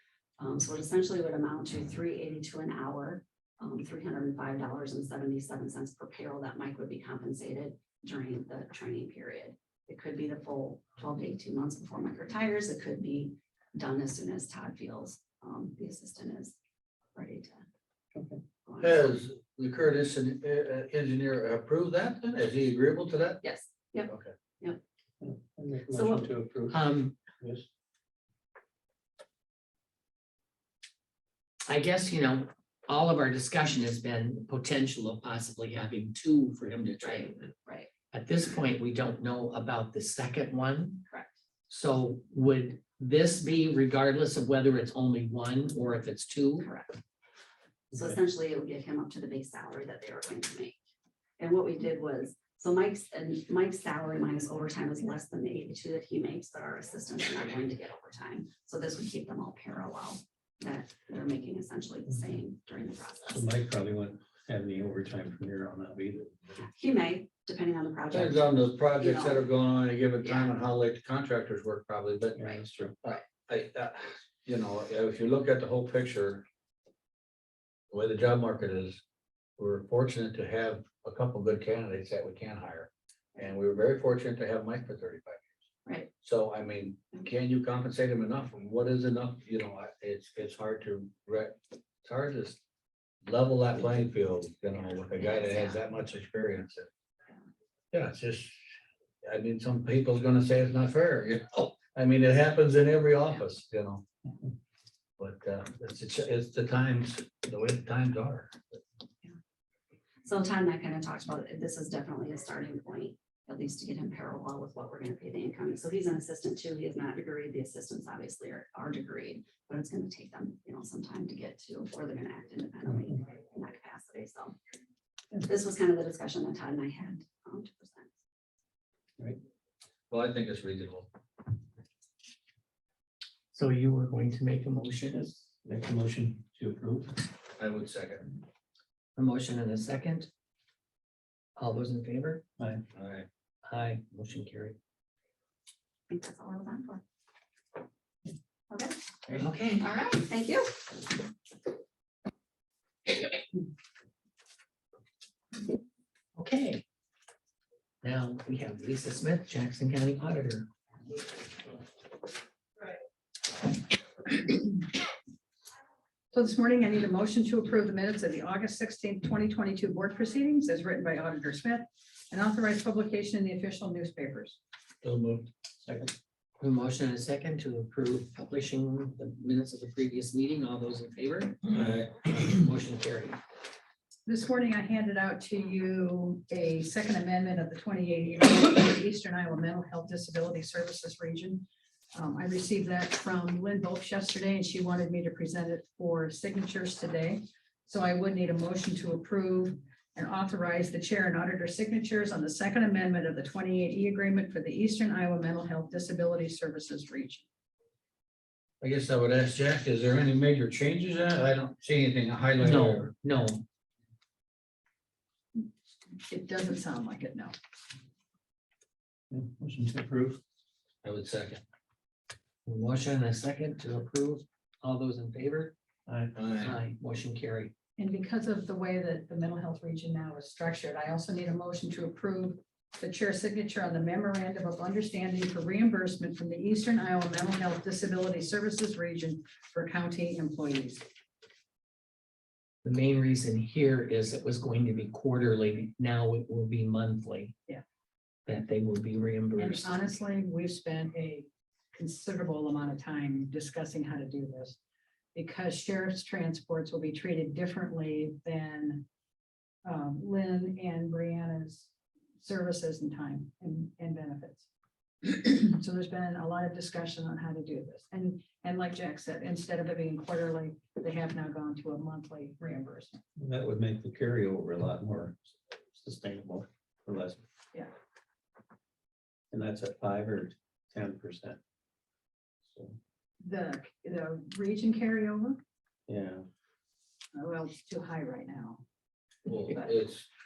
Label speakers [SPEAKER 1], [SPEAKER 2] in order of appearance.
[SPEAKER 1] Um, so it essentially would amount to three eighty-two an hour, um, three hundred and five dollars and seventy-seven cents per payroll that Mike would be compensated during the training period. It could be the full twelve to eighteen months before Mike retires. It could be done as soon as Todd feels, um, the assistant is ready to.
[SPEAKER 2] Okay.
[SPEAKER 1] go on.
[SPEAKER 3] Has the Curtis en- eh, eh, engineer approved that? then? Is he agreeable to that?
[SPEAKER 1] Yes, yep.
[SPEAKER 3] Okay.
[SPEAKER 2] I make a
[SPEAKER 1] So
[SPEAKER 2] motion
[SPEAKER 1] what-
[SPEAKER 2] to approve.
[SPEAKER 4] Um,
[SPEAKER 2] Yes.
[SPEAKER 4] I guess, you know, all of our discussion has been potential of possibly having two for him to train.
[SPEAKER 1] right,
[SPEAKER 4] At this point, we don't know about the second one.
[SPEAKER 1] correct.
[SPEAKER 4] So would this be regardless of whether it's only one or if it's two?
[SPEAKER 1] Correct. So
[SPEAKER 2] Okay.
[SPEAKER 1] essentially it would get him up to the base salary that they were going to make. And what we did was, so Mike's, and Mike's salary minus overtime is less than the eighty-two that he makes, but our assistants are not going to get overtime. So this would keep them all parallel, that they're making essentially the
[SPEAKER 3] Mm-hmm.
[SPEAKER 1] same during the
[SPEAKER 2] So
[SPEAKER 1] process.
[SPEAKER 2] Mike probably wouldn't have any overtime from here on out either.
[SPEAKER 1] He may, depending on the
[SPEAKER 3] Depends
[SPEAKER 1] project.
[SPEAKER 3] on the projects that are going on at a given time and how late the contractors work probably, but
[SPEAKER 2] Yeah, that's true.
[SPEAKER 3] I, uh, you know, if you look at the whole picture. The way the job market is, we're fortunate to have a couple good candidates that we can hire. And we were very fortunate to have Mike for thirty-five years.
[SPEAKER 1] Right.
[SPEAKER 3] So I mean, can you compensate him enough? And What is enough? You know, I- it's, it's hard to, re- it's hard to. s- Level that playing field, you know, with a guy that has that much experience. Yeah, it's just, I mean, some people's gonna say it's not fair, you know? I mean, it happens in every office, you know? But uh, it's, it's- it's the times, the way the times are.
[SPEAKER 1] So Todd and I kind of talked about, it. this is definitely a starting point, at least to get him parallel with what we're gonna pay the incoming. So he's an assistant too. He is not degreed. The assistants obviously are, are degreed, but it's gonna take them, you know, some time to get to, or they're gonna act independently in that capacity. So this was kind of the discussion that Todd and I had. um, to present.
[SPEAKER 3] Well, I think it's reasonable.
[SPEAKER 4] So you were going to make a motion, is
[SPEAKER 2] Make a motion to approve.
[SPEAKER 3] I would second.
[SPEAKER 4] a motion and a second? All those in favor?
[SPEAKER 3] All right.
[SPEAKER 4] Aye, motion carried.
[SPEAKER 1] I think that's all I was on for. Okay,
[SPEAKER 4] Okay.
[SPEAKER 1] all right, thank you.
[SPEAKER 4] Okay. Now we have Lisa Smith, Jackson County Auditor.
[SPEAKER 5] So this morning, I need a motion to approve the minutes of the August sixteenth, twenty twenty-two board proceedings as written by Auditor Smith and authorized publication in the official newspapers.
[SPEAKER 3] So moved.
[SPEAKER 2] Second.
[SPEAKER 4] A motion and a second to approve publishing the minutes of the previous meeting. All those in favor? Motion carried.
[SPEAKER 5] This morning, I handed out to you a second amendment of the twenty-eight Agreement Eastern Iowa Mental Health Disability Services Region. Um, I received that from Lynn Volk yesterday, and she wanted me to present it for signatures today. So I would need a motion to approve and authorize the chair and auditor signatures on the second amendment of the twenty-eight E agreement for the Eastern Iowa Mental Health Disability Services Region.
[SPEAKER 3] I guess I would ask Jack, is there any major changes? in it? I don't see anything highlighted.
[SPEAKER 4] No, no,
[SPEAKER 5] It doesn't sound like it, no.
[SPEAKER 2] Yeah, Motion to approve.
[SPEAKER 3] I would second.
[SPEAKER 4] A motion and a second to approve. All those in favor?
[SPEAKER 2] Aye.
[SPEAKER 3] Aye.
[SPEAKER 4] Aye, motion carried.
[SPEAKER 5] And because of the way that the mental health region now is structured, I also need a motion to approve the chair's signature on the memorandum of understanding for reimbursement from the Eastern Iowa Mental Health Disability Services Region for county employees.
[SPEAKER 4] The main reason here is it was going to be quarterly. Now it will be monthly.
[SPEAKER 5] Yeah.
[SPEAKER 4] That they will be
[SPEAKER 5] And uh,
[SPEAKER 4] reimbursed.
[SPEAKER 5] honestly, we've spent a considerable amount of time discussing how to do this. Because sheriff's transports will be treated differently than um, Lynn and Brianna's services and time and, and benefits. So there's been a lot of discussion on how to do this. And, and like Jack said, instead of it being quarterly, they have now gone to a monthly reimbursement.
[SPEAKER 2] That would make the carryover a lot more sustainable for less.
[SPEAKER 5] Yeah.
[SPEAKER 2] And that's at five or ten percent. So,
[SPEAKER 5] The, the region carryover,
[SPEAKER 2] yeah,
[SPEAKER 5] well, it's too high right now.
[SPEAKER 3] Well, it's